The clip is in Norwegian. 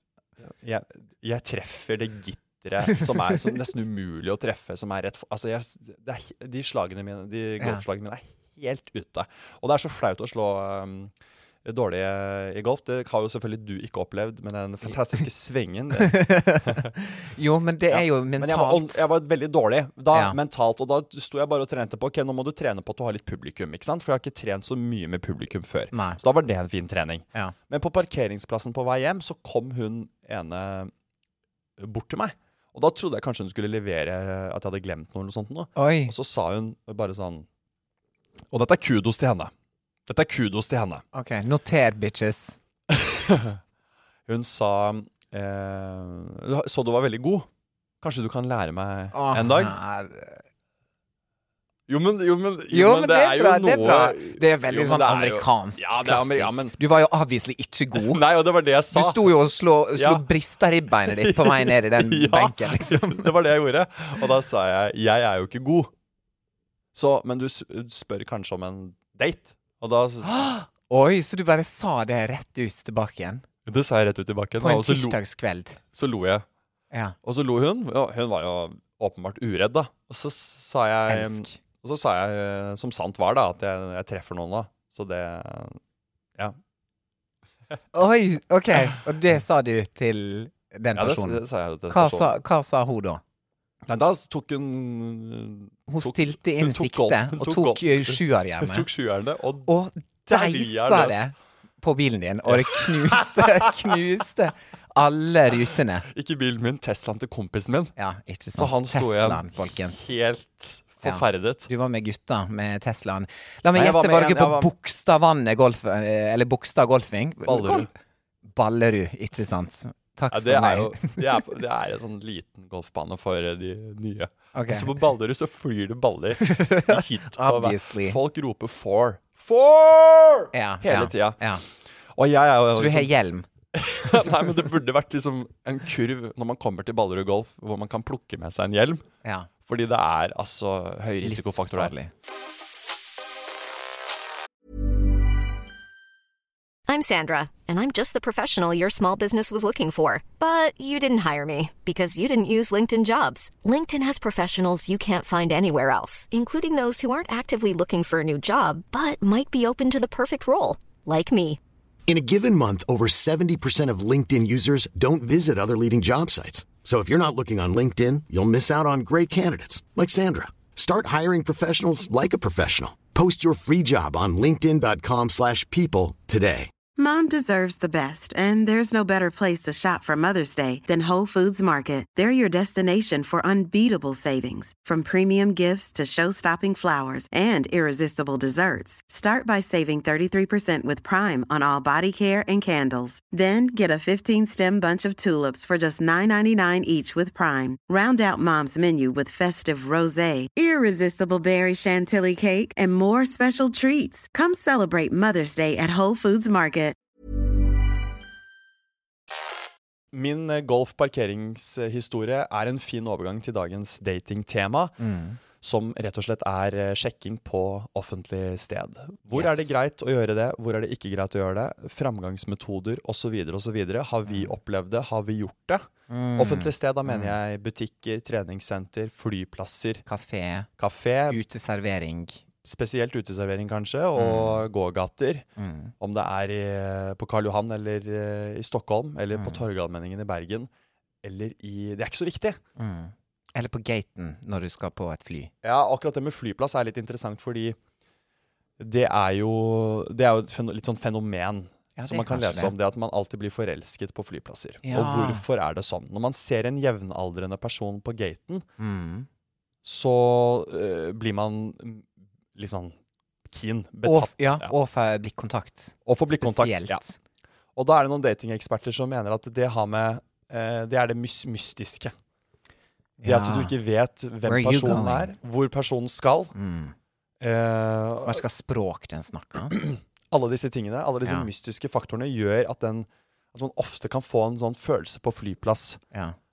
Jeg, jeg treffer det gitteret som er som nesten umulig å treffe, som er rett for Altså, jeg, det er, he- de slagene mine, de golfslagene mine, er helt ute. Og det er så flaut å slå um, dårlig eh, i golf. Det har jo selvfølgelig du ikke opplevd, men den fantastiske svingen det Jo, men det er jo men jeg var, mentalt. jeg var veldig dårlig da, Ja. mentalt, og da sto jeg bare og trente på Ok, nå må du trene på at du har litt publikum, ikke sant? For jeg har ikke trent så mye med publikum før. Nei. Så da var det en fin trening. Ja. Men på parkeringsplassen på vei hjem så kom hun ene bort til meg. Og da trodde jeg kanskje hun skulle levere eh, at jeg hadde glemt noe eller noe sånt. Noe. Oi. Og så sa hun bare sånn Og dette er kudos til henne. Dette er kudos til henne. OK. Noter, bitches. Hun sa eh, Så du var veldig god. Kanskje du kan lære meg Å, en dag? her- Jo, men, jo, men, Jo, men det er jo bra. Det er, noe bra. Det er veldig Jo, men sånn det er jo- amerikansk, Ja, det er amer- klassisk. ja, men- Du var jo avviselig ikke god. Nei, og det var det jeg sa. Du sto jo og slo, slo Ja. brister i beinet ditt på vei ned i den Ja. benken, liksom. det var det jeg gjorde. Og da sa jeg 'jeg er jo ikke god'. Så, men du s- spør kanskje om en date. Og da s- Oi, så du bare sa det rett ut tilbake igjen? Det sa jeg rett ut i bakken. På en Og så lo, tirsdagskveld? så lo jeg. Ja. Og så lo hun. Ja, hun var jo åpenbart uredd, da. Og så sa jeg Elsk. Og så sa jeg, eh, som sant var, da, at jeg, jeg treffer noen da. Så det Oi, OK. Og det sa du til den Ja, det, personen? det sa jeg. til Hva personen. sa, hva sa hun da? Nei, da tok hun Hun Tok- stilte inn hun tok sikte gold. Hun og tok tok gold. eh, Hun sjuerhjemmet. tok sjuerne, og Og Der vil jeg deisa løs. det på bilen din, og det knuste, knuste alle rutene. ikke bilen min, Teslaen til kompisen min. Ja, ikke sant. Så han sto igjen Teslaen, folkens. Helt Ja. forferdet. Du var med gutta med Teslaen. La meg Nei, jeg var gjette, med var en- dere på jeg var- Bogstadvannet golf... eh, Eller Bogstad golfing? Ballerud. Ballerud, ikke sant. Takk Ja, det for er meg. jo det er, på- det er en sånn liten golfbane for eh, de nye. Ok. Så altså, på Ballerud så flyr det baller i hytt og Obviously. vær. Folk roper 'four'. Four! Ja, Hele ja, tida. ja. Og jeg er jo Så du har liksom, hjelm? Nei, men det burde vært liksom en kurv når man kommer til Ballerud golf, hvor man kan plukke med seg en hjelm. Ja. Fordi det er altså høy risikofaktor der. Livsfarlig. I'm Sandra, and I'm just the professional your small business was looking for. But you didn't hire me because you didn't use LinkedIn jobs. LinkedIn has professionals you can't find anywhere else, including those who aren't actively looking for a new job but might be open to the perfect role, like me. In a given month, over 70% of LinkedIn users don't visit other leading job sites. So if you're not looking on LinkedIn, you'll miss out on great candidates like Sandra. Start hiring professionals like a professional. Post your free job on linkedin.com/people slash people today. Mom deserves the best, and there's no better place to shop for Mother's Day than Whole Foods Market. They're your destination for unbeatable savings, from premium gifts to show-stopping flowers and irresistible desserts. Start by saving 33% with Prime on all body care and candles. Then get a 15-stem bunch of tulips for just $9.99 each with Prime. Round out Mom's menu with festive rosé, irresistible berry chantilly cake, and more special treats. Come celebrate Mother's Day at Whole Foods Market. Min eh, golfparkeringshistorie er en fin overgang til dagens datingtema, som rett og slett er eh, sjekking på offentlig sted. Hvor er det Yes. greit å gjøre det, hvor er det ikke greit å gjøre det? Framgangsmetoder osv. osv. Har vi opplevd det, har vi gjort det? Offentlig sted, da mener jeg butikker, treningssenter, flyplasser, Kafé, kafé, uteservering. spesielt uteservering kanskje, og gågater. Mm. Om det er i, på Karl Johan eller eh, i Stockholm, eller på Torgallmenningen i Bergen, eller i Det er ikke så viktig. Mm. Eller på gaten når du skal på et fly. Ja, akkurat det med flyplass er litt interessant, fordi det er jo, det er jo et fen- litt sånn fenomen. Ja, det som man er kan kanskje lese om det at man alltid blir forelsket på flyplasser. Ja. Og hvorfor er det sånn? Når man ser en jevnaldrende person på gaten, Mm. så eh, blir man mm, litt sånn keen, Og, betatt. ja, Ja. og for blikkontakt. Og for blikkontakt. Spesielt. Ja. Og da er det noen datingeksperter som mener at det har med eh, Det er det mys mystiske. Det at Ja. du ikke vet hvem Where you personen going? er, hvor personen skal. Mm. Eh, Hva skal språk den snakker? alle disse tingene, alle disse Ja. mystiske faktorene, gjør at, den, at man ofte kan få en sånn følelse på flyplass Ja.